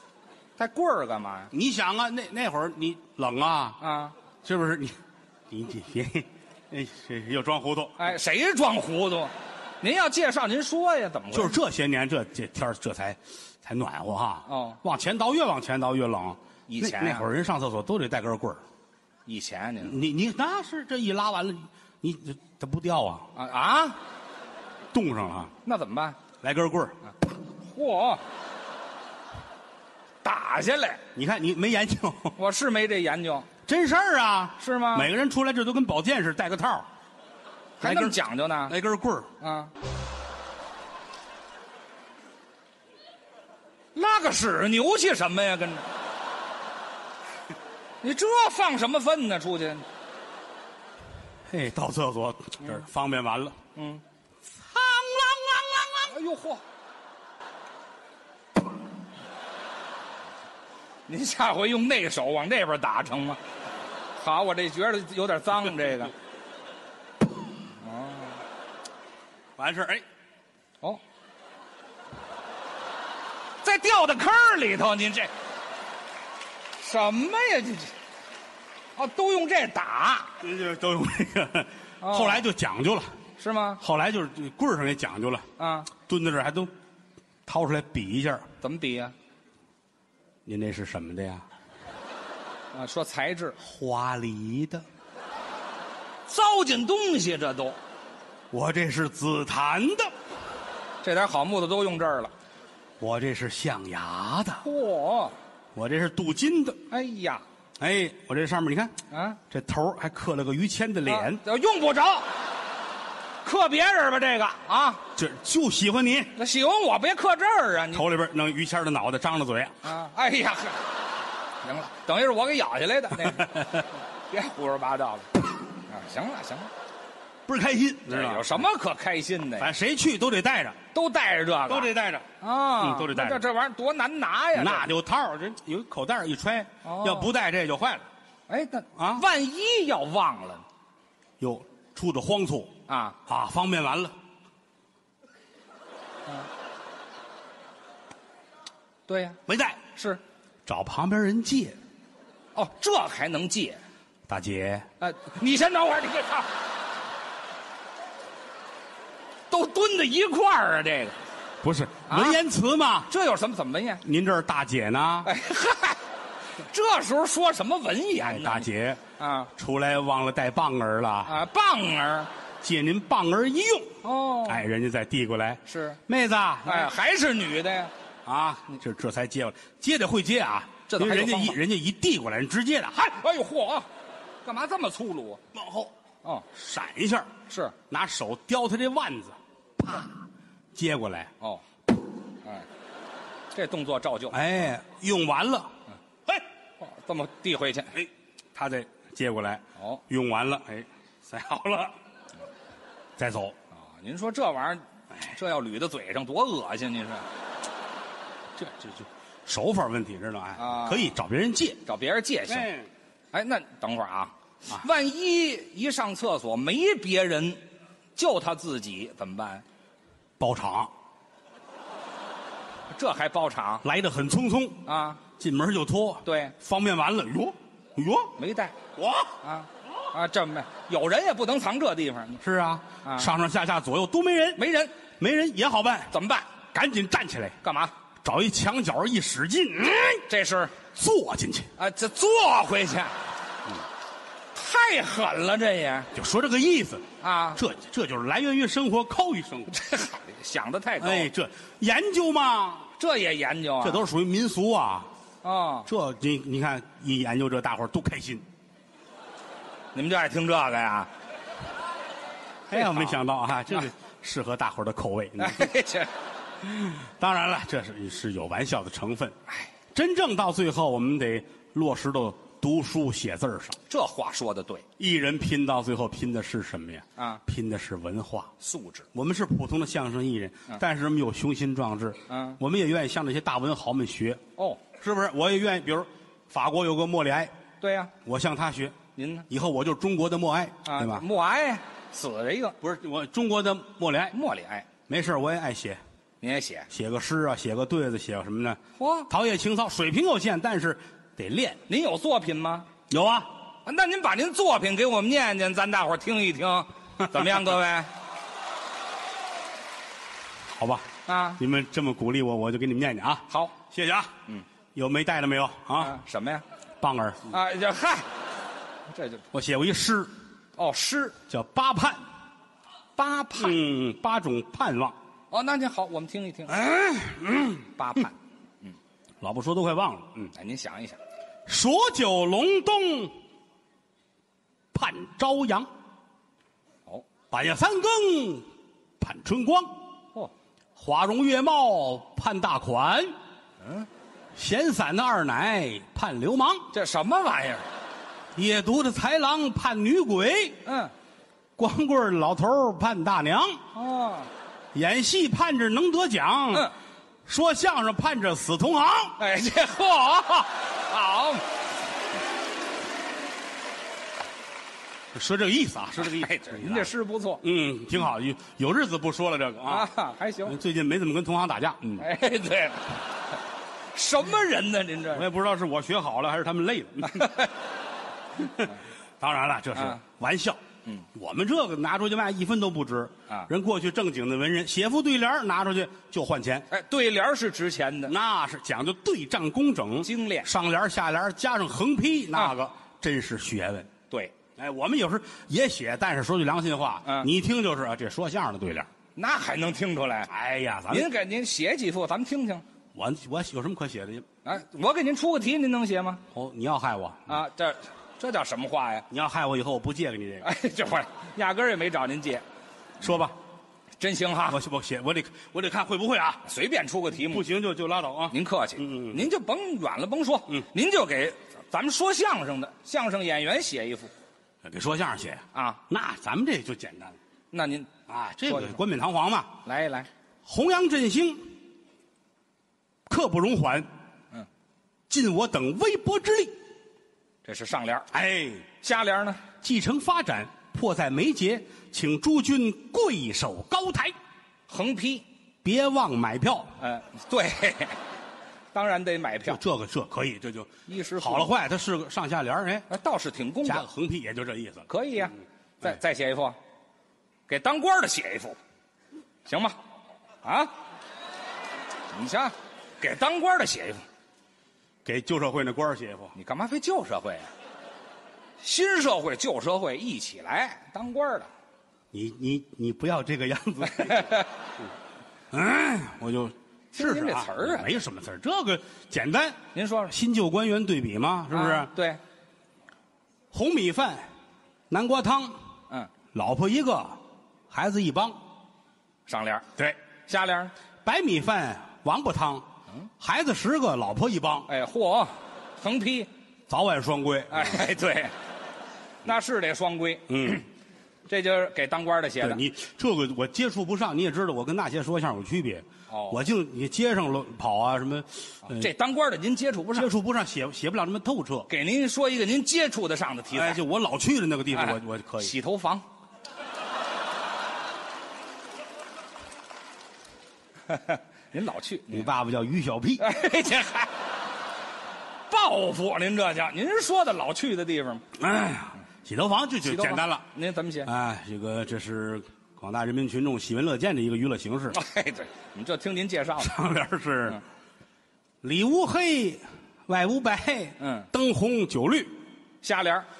带棍儿干嘛呀？你想啊，那那会儿你冷啊，啊，是不是？你你你别，哎，这又装糊涂。哎，谁装糊涂？您要介绍，您说呀，怎么回事？就是这些年这这天儿这才才暖和哈。哦往前倒越往前倒越冷。以前啊那那会儿人上厕所都得带根棍儿。以前您你你那是这一拉完了，你这它不掉啊，啊啊，冻上了啊，那怎么办？来根棍儿。嚯，打下来，你看你没研究，我是没这研究，真事儿啊，是吗每个人出来这都跟宝剑似的，带个套儿，还来那根么讲究呢？来根棍儿。啊，拉个屎牛气什么呀？跟着， 你这放什么粪呢？出去，哎嘿，到厕所这儿方便完了，嗯，啷啷啷啷啷，哎呦嚯！您下回用那手往那边打成吗？好，我这觉得有点脏，这个。完事儿哎，哦，再掉到坑儿里头，您这什么呀？这这哦，都用这打这就都有那个，哦后来就讲究了，是吗？后来就是这棍儿上也讲究了，啊，蹲在这儿还都掏出来比一下，怎么比呀、您那是什么的呀？啊？说材质，花梨的，糟践东西，这都我这是紫檀的，这点好木头都用这儿了。我这是象牙的，嚯、我这是镀金的，哎呀，哎，我这上面你看，啊，这头儿还刻了个于谦的脸，啊用不着，克别人吧这个啊，这就喜欢你。那喜欢我别克这儿啊你头里边弄于谦的脑袋，张着嘴，啊，哎呀，呵行了，等于是我给咬下来的，那是别胡说八道了。 啊，行了行了， 倍儿开心，知这道有吗？什么可开心的反正呀？谁去都得带着，都带着这个，都得带着，啊，嗯都得带着那这这玩意儿多难拿呀！那有套儿，这有口袋儿一揣哦，要不带这就坏了。这哎，那啊万一要忘了呢哟，出的荒促啊，啊，方便完了，对呀，没带，是找旁边人借。哦，这还能借？大姐，哎，你先等会儿，你别唱，都蹲在一块儿啊，这个不是啊文言词嘛？这有什么怎么文言？ 您这儿大姐呢？哎嗨，这时候说什么文言哎，呢？大姐，啊出来忘了带棒儿了，啊，棒儿借您棒儿一用。哎哦，哎，人家再递过来，是，妹子，哎，哎还是女的呀？啊，这这才接过来，接得会接啊，这因哪为还有人家一方法人家一递过来，人直接的，嗨，哎呦嚯啊，干嘛这么粗鲁啊？往后哦，闪一下，是拿手叼他这腕子，啪，接过来，哦，哎，这动作照旧，哎，用完了，哎哦这么递回去。哎，他再接过来，哦用完了，哎，塞好了，再走，啊，您说这玩意儿，哎这要捋到嘴上多恶心！您说，这这这手法问题知道吗？哎啊，可以找别人借，找别人借行？哎，哎，那等会儿啊，万一一上厕所没别人，就他自己怎么办？包场这还包场来的很匆匆，啊？进门就脱，对方便完了，哟哟，没带我。啊啊？这没有人也不能藏这地方，是啊，啊上上下下左右都没人，没人没人也好办，怎么办？赶紧站起来，干嘛？找一墙角一使劲，嗯这是坐进去，啊，这坐回去，嗯太狠了，这也就说这个意思。啊，这这就是来源于生活，高于生活。这好想的太高了，哎，这研究嘛，这也研究啊，这都是属于民俗啊。啊，这你你看一研究这，大伙儿都开心。你们就爱听这个呀？哎呀，好没想到 啊，这个啊适合大伙儿的口味。 哎，这 当然了，这是是有玩笑的成分。哎真正到最后，我们得落实到读书写字儿上。这话说的对，艺人拼到最后拼的是什么呀？啊拼的是文化。素质我们是普通的相声艺人，啊但是我们有雄心壮志。嗯我们也愿意向这些大文豪们学，哦，是不是？我也愿意，比如法国有个莫里埃，对呀、我向他学，您呢？以后我就是中国的默哀，啊，对吧？默哀死了一个，不是我中国的莫里埃，莫里哀，没事儿我也爱写，您也写？写个诗啊，写个对子，写个什么呢？嚯，陶冶情操，水平有限，但是得练。您有作品吗？有啊，啊那您把您作品给我们念念，咱大伙儿听一听，怎么样，各位？好吧，啊，你们这么鼓励我，我就给你们念念啊， 好谢谢啊。嗯，有没带的没有啊？啊，什么呀？棒儿。啊，这嗨，这就我写过一诗，哦诗叫《八盼》，八盼、嗯，八种盼望。哦，那您好，我们听一听、八盼。老不说都快忘了。嗯，哎，您想一想，数九隆冬，盼朝阳；哦半夜三更，盼春光；哦，花容月貌，盼大款。嗯，闲散的二奶盼流氓，这什么玩意儿？夜读的豺狼盼女鬼，嗯，光棍儿老头儿盼大娘，哦，演戏盼着能得奖，嗯说相声盼着死同行。哎，这啊嚯，好，说这个意思啊，说这个意思。哎，这您这诗不错嗯，挺好，有有日子不说了这个啊啊。，还行。最近没怎么跟同行打架，嗯，哎，对，什么人呢？您我这也不知道是我学好了还是他们累了。 当然了，这是啊玩笑。嗯，我们这个拿出去卖一分都不值啊人过去正经的文人写副对联儿拿出去就换钱，哎，对联儿是值钱的，那是讲究对仗工整、精炼上联儿下联儿加上横批，啊那个真是学问。对，哎，我们有时也写，但是说句良心话，嗯你一听就是啊，这说相声的对联儿。那还能听出来？哎呀，咱们您给您写几副，咱们听听。我我有什么可写的？哎，我给您出个题，您能写吗？哦，你要害我，啊，这这叫什么话呀？你要害我以后我不借给你这个。哎，这会儿压根儿也没找您借，说吧，真行哈！我我写我得我得看会不会啊，随便出个题不目，行就就拉倒啊。您客气，嗯嗯嗯您就甭远了，甭说，嗯您就给咱们说相声的相声演员写一副给说相声写，啊。那咱们这就简单了那您啊，这说个一说冠冕堂皇嘛，来一来，弘扬振兴，刻不容缓。嗯，尽我等微薄之力，这是上联儿，哎，下联儿呢？继承发展，迫在眉睫，请诸君贵守高台，横批，别忘买票。呃，对， 当然得买就票，这个这可以，这就衣食父母好了坏，它是个上下联儿哎，哎倒是挺公加个道，横批也就这意思了。可以呀、再哎再写一副，给当官的写一副，行吗？啊，你瞧，给当官的写一副，给旧社会那官儿写一副，你干嘛非旧社会啊？新社会、旧社会一起来，当官的 你你你不要这个样子。嗯，我就听试听试这啊词儿啊，没什么词儿，这个简单，您说说新旧官员对比嘛，是不是？啊对，红米饭，南瓜汤，嗯，老婆一个，孩子一帮。上联儿对，下联儿白米饭，王八汤，孩子十个，老婆一帮，嗯哎，嚯，横批，早晚双规。哎，对，那是得双规，嗯，这就是给当官的写对的。你这个我接触不上，你也知道，我跟那些说相声有区别。哦我净你街上乱跑啊，什么，呃这当官的您接触不上接，触不上，写写不了那么透彻。给您说一个您接触得上的题材。哎，就我老去的那个地方，哎我我可以。洗头房。 您老去，你爸爸叫于小屁，哎，这还报复啊您这叫您说的老去的地方，哎呀，洗头房就就洗头房简单了。您怎么写？哎，这个这是广大人民群众喜闻乐见的一个娱乐形式。哎，对，你就听您介绍的。上联是嗯里屋黑，外屋白，嗯灯红酒绿，下联儿